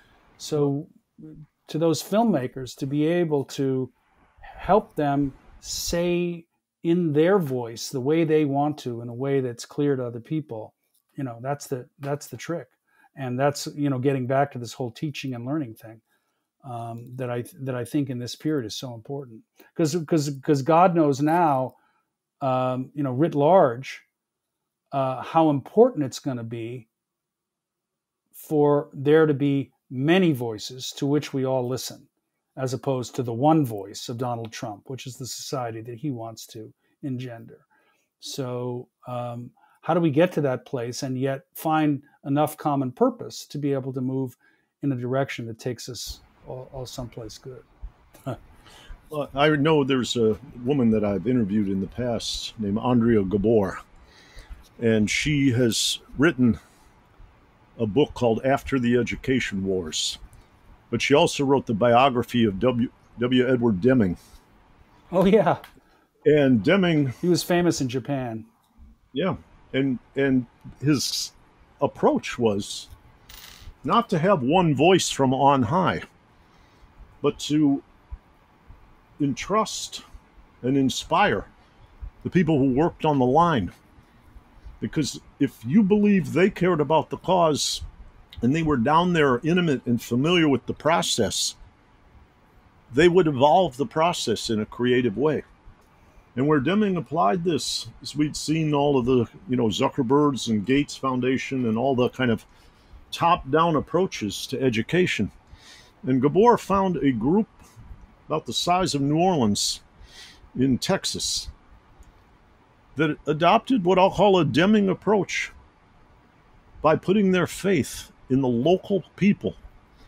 so to those filmmakers to be able to help them say in their voice the way they want to in a way that's clear to other people. You know that's the that's the trick. And that's you know getting back to this whole teaching and learning thing um, that i that i think in this period is so important. Because because because god knows now um, you know writ large uh, how important it's going to be for there to be many voices to which we all listen, as opposed to the one voice of Donald Trump, which is the society that he wants to engender. So, um, how do we get to that place and yet find enough common purpose to be able to move in a direction that takes us all, all someplace good? well, I know there's a woman that I've interviewed in the past named Andrea Gabor, and she has written a book called After the Education Wars. But she also wrote the biography of W. W. Edward Deming. Oh yeah. And Deming He was famous in Japan. Yeah. And and his approach was not to have one voice from on high, but to entrust and inspire the people who worked on the line because if you believe they cared about the cause and they were down there intimate and familiar with the process, they would evolve the process in a creative way. And where Deming applied this, as we'd seen all of the, you know, Zuckerbergs and Gates Foundation and all the kind of top-down approaches to education. And Gabor found a group about the size of New Orleans in Texas that adopted what I'll call a Deming approach by putting their faith in the local people.